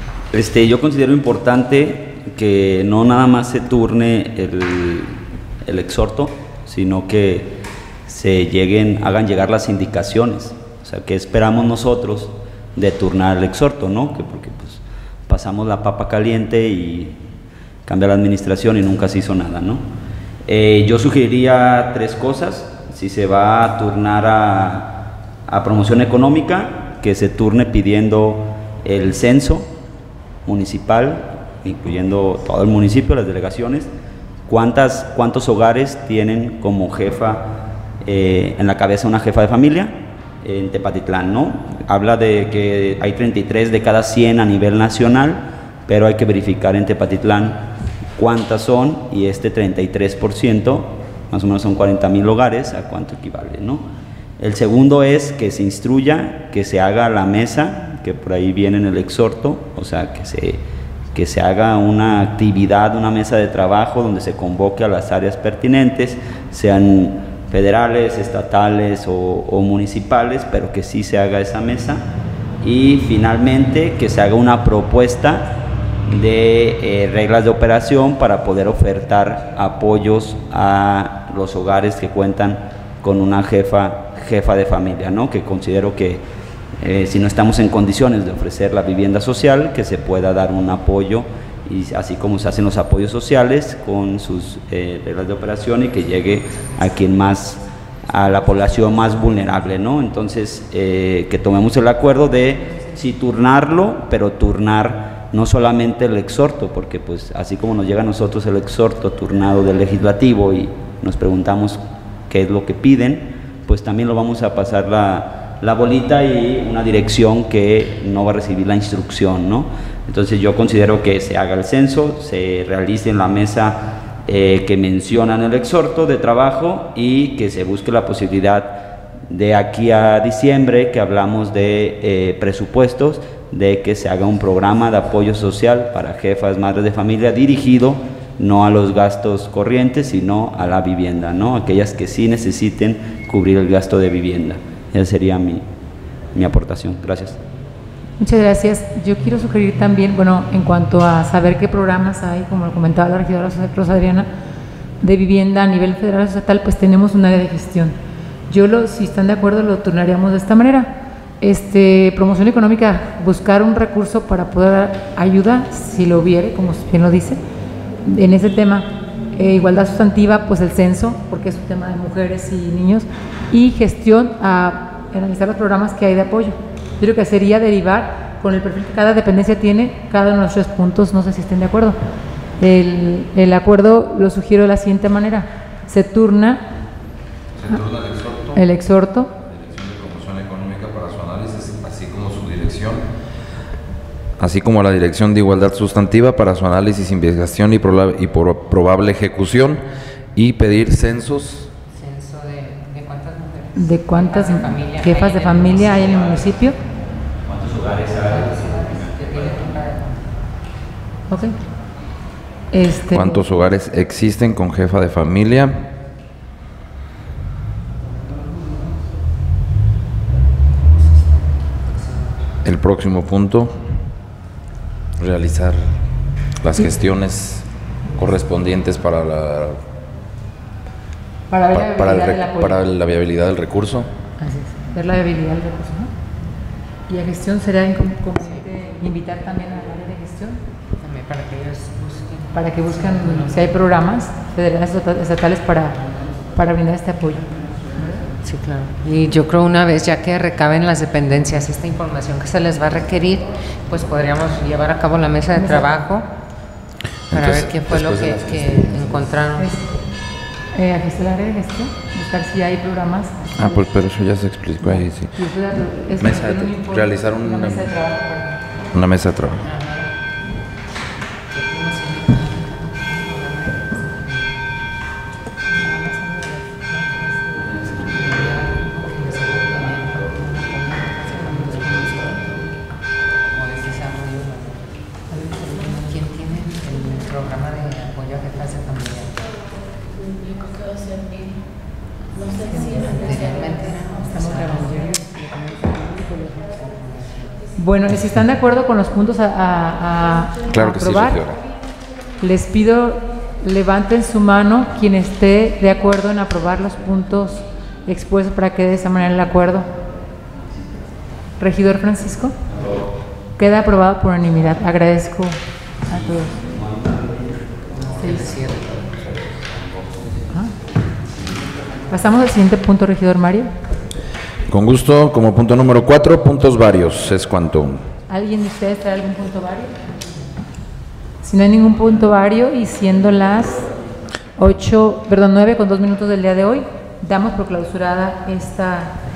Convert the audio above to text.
Este, yo considero importante que no nada más se turne el, el exhorto, sino que se lleguen, hagan llegar las indicaciones. O sea, que esperamos nosotros de turnar el exhorto, ¿no? Que porque pues, pasamos la papa caliente y cambia la administración y nunca se hizo nada, ¿no? Eh, yo sugeriría tres cosas. Si se va a turnar a, promoción económica, que se turne pidiendo el censo municipal, incluyendo todo el municipio, las delegaciones, cuántas, cuántos hogares tienen como jefa eh, en la cabeza una jefa de familia en Tepatitlán, ¿no? Habla de que hay 33 de cada 100 a nivel nacional, pero hay que verificar en Tepatitlán cuántas son y este 33%, más o menos son 40 mil hogares, a cuánto equivale, ¿no? El segundo es que se instruya, que se haga la mesa, que por ahí viene en el exhorto, o sea, que se, que se haga una actividad, una mesa de trabajo donde se convoque a las áreas pertinentes, sean federales, estatales o, municipales, pero que sí se haga esa mesa. Y finalmente que se haga una propuesta de eh, reglas de operación para poder ofertar apoyos a los hogares que cuentan con una jefa, jefa de familia, ¿no? que considero que eh, si no estamos en condiciones de ofrecer la vivienda social, que se pueda dar un apoyo, y así como se hacen los apoyos sociales con sus eh, reglas de operación y que llegue a quien más a la población más vulnerable, ¿no? Entonces, que tomemos el acuerdo de sí turnarlo, pero turnar no solamente el exhorto, porque pues así como nos llega a nosotros el exhorto turnado del legislativo y nos preguntamos qué es lo que piden, pues también lo vamos a pasar la, la bolita y una dirección que no va a recibir la instrucción, ¿no? Entonces yo considero que se haga el censo, se realice en la mesa eh, que mencionan el exhorto de trabajo y que se busque la posibilidad de aquí a diciembre que hablamos de eh, presupuestos, de que se haga un programa de apoyo social para jefas, madres de familia dirigido no a los gastos corrientes, sino a la vivienda, ¿no? Aquellas que sí necesiten cubrir el gasto de vivienda. Esa sería mi, mi aportación. Gracias. Muchas gracias. Yo quiero sugerir también, bueno, en cuanto a saber qué programas hay, como lo comentaba la regidora Rosa Adriana, de vivienda a nivel federal o estatal, pues tenemos un área de gestión. Yo, lo, si están de acuerdo, lo turnaríamos de esta manera este, promoción económica, buscar un recurso para poder dar ayuda, si lo hubiere, como bien lo dice, en ese tema. Eh, igualdad sustantiva, pues el censo, porque es un tema de mujeres y niños, y gestión a analizar los programas que hay de apoyo. Yo creo que sería derivar con el perfil que cada dependencia tiene, cada uno de los tres puntos, no sé si estén de acuerdo. El, el acuerdo lo sugiero de la siguiente manera, se turna, se turna el exhorto, el exhorto así como la Dirección de Igualdad Sustantiva para su análisis, investigación y, y por probable ejecución y pedir censos. ¿Censo de, cuántas mujeres? ¿De cuántas jefas de familia, hay en el municipio? ¿Cuántos hogares hay? Okay. Este, ¿Cuántos hogares existen con jefa de familia? El próximo punto realizar las gestiones correspondientes para la para, ver la, para, viabilidad el, para la viabilidad del recurso. Así es, ver la viabilidad del recurso. ¿no? Y la gestión será conveniente invitar también a la área de gestión para que ellos busquen. Para que busquen si hay programas federales estatales para, para brindar este apoyo. Sí, claro. Y yo creo una vez ya que recaben las dependencias esta información que se les va a requerir, pues podríamos llevar a cabo la mesa de trabajo para ver qué fue lo que, encontraron. Eh, aquí está la gestión, buscar si hay programas. Ah, pues pero eso ya se explicó ahí, sí. Mesa de realizar un- una mesa de trabajo. Una mesa de trabajo. Familia? Anteriormente Bueno, si están de acuerdo con los puntos a, a- a Claro que sí, aprobar, les pido levanten su mano quien esté de acuerdo en aprobar los puntos expuestos para que de esa manera el acuerdo. Regidor Francisco. Queda aprobado por unanimidad. Agradezco a todos. Seis. Ah. Pasamos al siguiente punto, regidor Mario. Con gusto, como punto número cuatro, puntos varios. Es cuanto. ¿Alguien de ustedes trae algún punto vario? Si no hay ningún punto vario y siendo las 8, perdón, 9 con 2 minutos del día de hoy, damos por clausurada esta